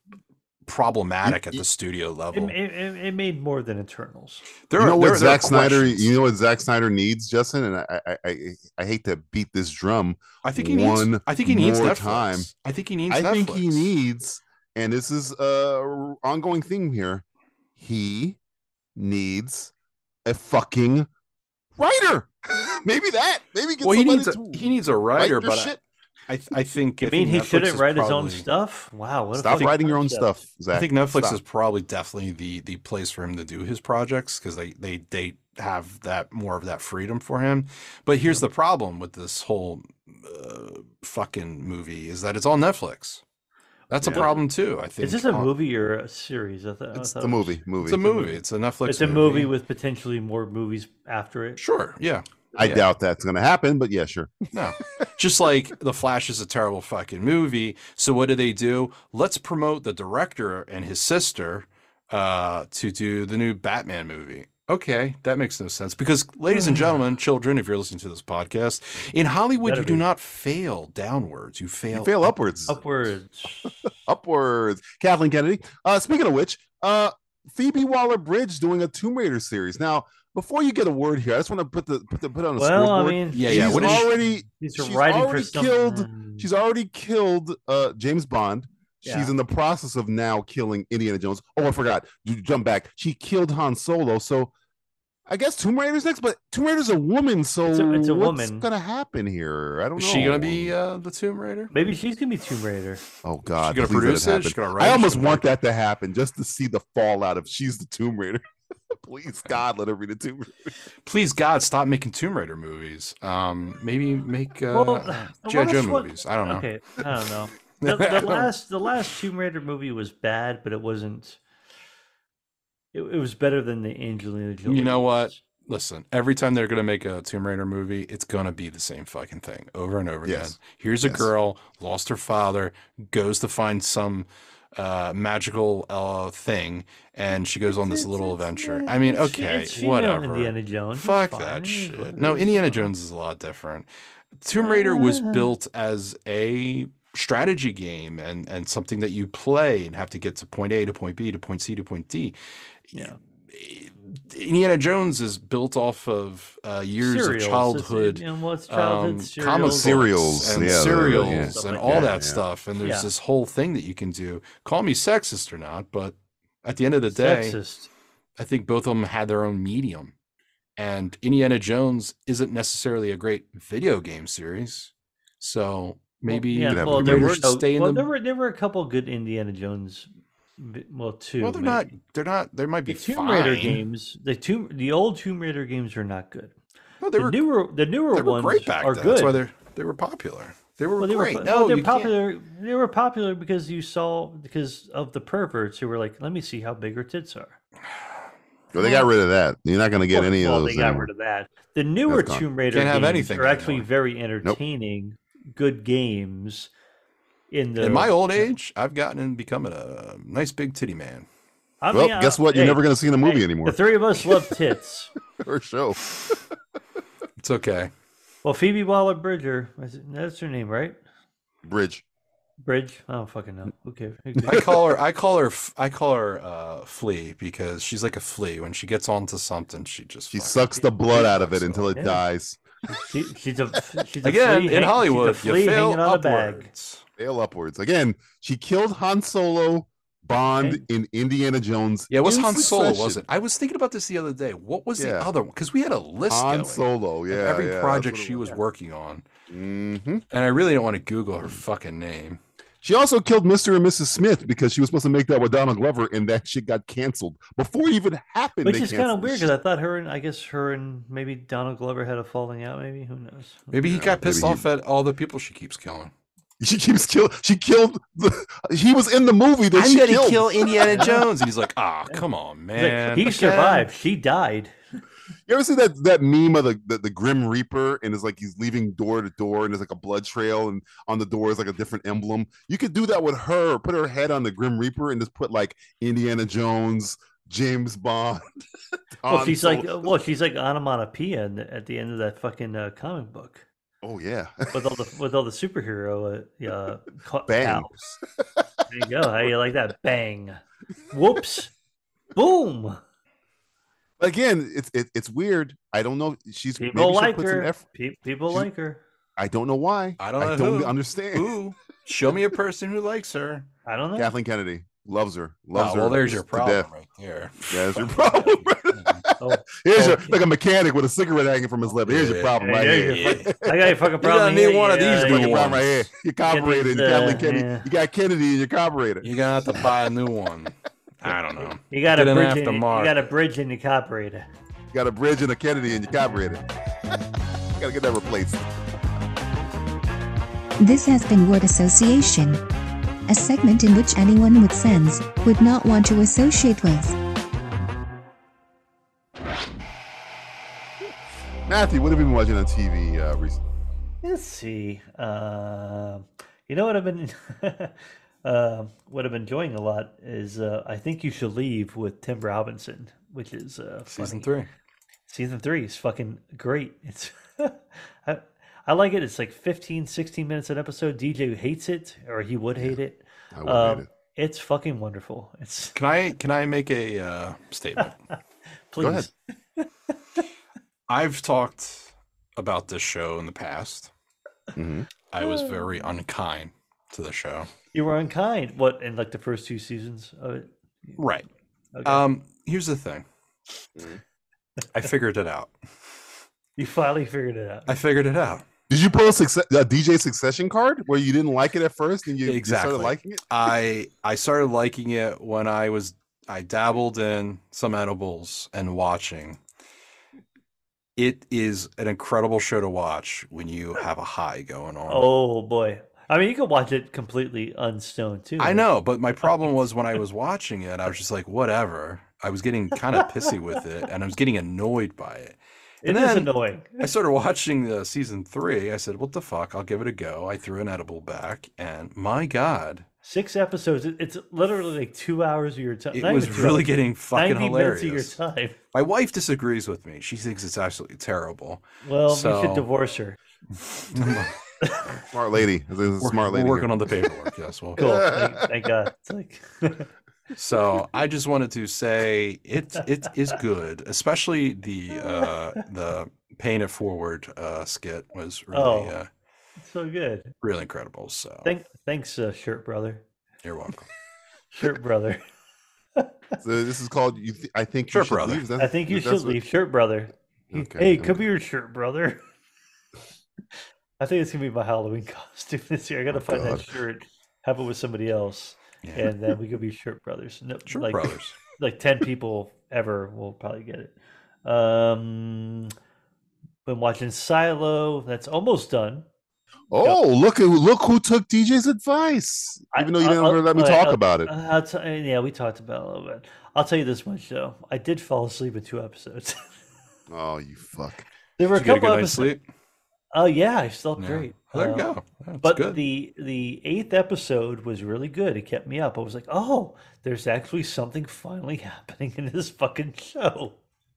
problematic at the studio It, level. it, it, it made more than Eternals. There you know there what there Zack Snyder? questions. You know what Zack Snyder needs, Justin, and I, I, I, I hate to beat this drum. I think he needs. one I think he needs more Netflix. time. I think he needs. I think he Netflix. needs, and this is a ongoing theme here. He needs a fucking writer. maybe that. Maybe get Well, he somebody needs. A, to he needs a write writer, your but I, shit. I, th- I think. You I mean think he Netflix shouldn't is write his own probably- stuff? Wow, what a Stop fucking writing your own concept. stuff, Zach. I think Netflix Stop. is probably definitely the the place for him to do his projects because they they they have that more of that freedom for him. But here's the problem with this whole uh, fucking movie is that it's on Netflix. That's a Yeah. problem too. I think Is this a Uh, movie or a series? I thought, I It's thought the it was- movie. Movie. It's a movie. It's a Netflix. It's a movie with potentially more movies after it. Sure. Yeah. I Yeah. doubt that's going to happen, but yeah, sure. No. Just like The Flash is a terrible fucking movie. So what do they do? Let's promote the director and his sister uh, to do the new Batman movie. Okay, that makes no sense because, ladies and gentlemen, children, if you're listening to this podcast, in Hollywood, Hmm. Better you do be. not fail downwards. You fail. You fail up- upwards. Upwards. upwards. Kathleen Kennedy. Uh, speaking of which, uh, Phoebe Waller Bridge doing a Tomb Raider series. Now, before you get a word here, I just want to put the put, the, put on a well, I scoreboard. mean, Yeah, she's yeah. What is she- already These she's are writing for hmm. already killed- something. she's already killed uh, James Bond. She's Yeah. in the process of now killing Indiana Jones. Oh, I forgot. You jump back. She killed Han Solo. So I guess Tomb Raider's next, but Tomb Raider's a woman. So It's a- it's a what's woman. gonna happen here? I don't Is know. she gonna be uh, the Tomb Raider? Maybe she's gonna be Tomb Raider. Oh God! She gonna please let produce it? happen. She gonna write it? I She almost gonna want that to happen just to see the fallout of she's the Tomb Raider. please God, let her be the Tomb Raider. Please God, stop making Tomb Raider movies. Um, maybe make uh, Well, G.I. let Joe us look- movies. I don't know. Okay, I don't know. The, I the don't- last the last Tomb Raider movie was bad, but it wasn't. It, it was better than the Angelina Jolie. know what? ones. Listen, every time they're going to make a Tomb Raider movie, it's going to be the same fucking thing over and over Yes. again. Here's a Yes. girl, lost her father, goes to find some uh, magical uh, thing, and she goes on this little adventure. I mean, Eh, It's- okay, it's female whatever. Indiana Jones. it's Fuck fine, that shit. whatever, No, it's Indiana fine. Jones is a lot different. Tomb Raider was built as a strategy game and and something that you play and have to get to point A to point B to point C to point D. Yeah. Indiana Jones is built off of uh, years Cereals, it's- of childhood And what's um, childhood? cereals. comic Cereals, and yeah, they're- cereals yeah. and Stuff like all that, that yeah. stuff. And there's Yeah. this whole thing that you can do. Call me sexist or not, but at the end of the day, Sexist. I think both of them had their own medium. And Indiana Jones isn't necessarily a great video game series, so maybe well, could yeah, have well, a there Tomb were Raider no, should stay in well, the- there were there were a couple good Indiana Jones. vi- Well, two. well, they're maybe. not. They're not. They might be The Tomb fine. Raider games, the two, the old Tomb Raider games are not good. No, they the were. newer, the newer they were ones great back are then. good. That's why they they were popular. They were Well, they great. were, no, well, they're you can't- popular. They were popular because you saw because of the perverts who were like, "Let me see how big her tits are." Well, they got rid of that. You're not gonna get Well, any well, of those. They got anymore. rid of that. The newer gone. Tomb Raider Can't have games anything are actually anymore. very entertaining, good games. In the In my old age, I've gotten and become a nice big titty man. I well, mean, I- guess what? You're hey, never gonna see in a movie hey, anymore The three of us love tits. or show. It's okay. well, Phoebe Waller Bridger, that's her name, right? Bridge. Bridge? I don't fucking know. Okay. I call her. I call her. f- I call her uh, flea because she's like a flea. When she gets onto something, she just She fucking- sucks the blood out of it So, until it yeah. dies. She, she's a she's a flea Again, hang- she's in a Hollywood, you flea fail hanging on a bag. upwards. Fail upwards again. She killed Han Solo, Bond Okay. in Indiana Jones. Yeah, it was in Han Solo, succession. was it? I was thinking about this the other day. What was the Yeah. other one? Because we had a list Han going Solo. of Yeah, every yeah, that's project what it she was working on, Mm-hmm. and I really don't want to Google her fucking name. She also killed Mr. and Mrs. Smith because she was supposed to make that with Donald Glover, and that shit got canceled before it even happened. Which they is kind of canceled the weird shit. because I thought her and I guess her and maybe Donald Glover had a falling out. Maybe who knows? Maybe he got pissed maybe he- off at all the people she keeps killing. She keeps kill. She killed. The, he was in the movie that she killed. Indiana Jones. And he's like, ah, come on, He's like, man. he again." survived. She died. You ever see that that meme of the, the the Grim Reaper and it's like he's leaving door to door and there's like a blood trail and on the door is like a different emblem. You could do that with her. Put her head on the Grim Reaper and just put like Indiana Jones, James Bond. Well, Han Oh, she's like, Solo. well, she's like onomatopoeia in the- at the end of that fucking uh, comic book oh yeah, with all the with all the superhero uh, uh, co- Bang. cows. There you go. How you like that? Bang. Whoops. Boom. again, it's it, it's weird. I don't know. She's maybe People she'll like put some her. effort. Pe- people She's- like her. I don't know why. I don't know I don't who. understand. Who? Show me a person who likes her. I don't know. Kathleen Kennedy loves her. Ah, Loves her. well, there's your to death. problem right there. Yeah, that's your problem. Oh, Here's your Okay. like a mechanic with a cigarette hanging from his lip. Here's your Yeah. problem right Yeah, here. yeah, Yeah. I got your fucking You gotta problem. need here, one of these yeah, fucking yeah. Fucking problem ones. right here. Your carburetor, Kennedy's, your Kathleen uh, Kennedy, yeah. you got Kennedy in your carburetor. You're gonna have to buy a new one. I don't know. You got a Didn't bridge. have In, to you mark. got a bridge in the carburetor. You got a bridge and a Kennedy in your carburetor. you gotta get that replaced. This has been Word Association, a segment in which anyone with sense would not want to associate with. Matthew, what have you been watching on TV uh, recently? Let's see. Uh, you know what I've been uh, what I've been enjoying a lot is uh, I think you should leave with Tim Robinson, which is uh, Season funny. three. Season three is fucking great. It's I, I like it. It's like 15, 16 minutes an episode. DJ hates it, or he would hate it. I would Um, hate it. It's fucking wonderful. It's Can I can I make a uh, statement? please. ahead. I've talked about this show in the past. Mhm. I was very unkind to the show. You were unkind. What in like the first two seasons of it? Right. Okay. Um, here's the thing. I figured it out. you finally figured it out. I figured it out. Did you pull a, success, a DJ Succession card where you didn't like it at first and you, you Exactly. started liking it? I I started liking it when I was I dabbled in some edibles and watching. It is an incredible show to watch when you have a high going on. Oh boy. I mean, you could watch it completely unstoned too. I know, but my problem was when I was watching it, I was just like, whatever. I was getting kind of pissy with it and I was getting annoyed by it. It And is then- annoying. I started watching the season three. I said, what the fuck? I'll give it a go. I threw an edible back and my God, Six episodes. it- It's literally like two hours of your time. it not was even two really hours, getting fucking 90 hilarious. minutes of your time. My wife disagrees with me. She thinks it's absolutely terrible. Well, you So- should divorce her. Smart lady. This is a We're- smart we're lady. working here. on the paperwork. Yes, well, Cool. Thank, thank God. It's like so I just wanted to say it it is good, especially the uh, the paying it forward uh, skit was really Oh. uh, it's so good. really incredible. So Thank, thanks, uh, shirt brother. you're welcome. Shirt brother. So this is called you th- I think Sure, you should brother. leave. That's- I think you that's should what- leave, shirt brother. He- Okay, hey, okay. come here, shirt brother. I think it's gonna be my Halloween costume this year. I Oh, gotta find God. that shirt, have it with somebody else, Yeah. and then we could be shirt brothers. No, Sure, like, brothers. like ten people ever will probably get it. Um, been watching Silo. That's almost done. Oh, look who look who took DJ's advice. I- Even though you I'll- didn't ever I'll- let me I'll- talk I'll- about it. Uh, I'll t- yeah, we talked about it a little bit. I'll tell you this much though: I did fall asleep in two episodes. Oh, you fuck. there were Did a you get a couple good night's episodes. sleep? Oh yeah, I slept Yeah. Oh, great. There you Uh, go. That's But good. the the eighth episode was really good. It kept me up. I was like, oh, there's actually something finally happening in this fucking show.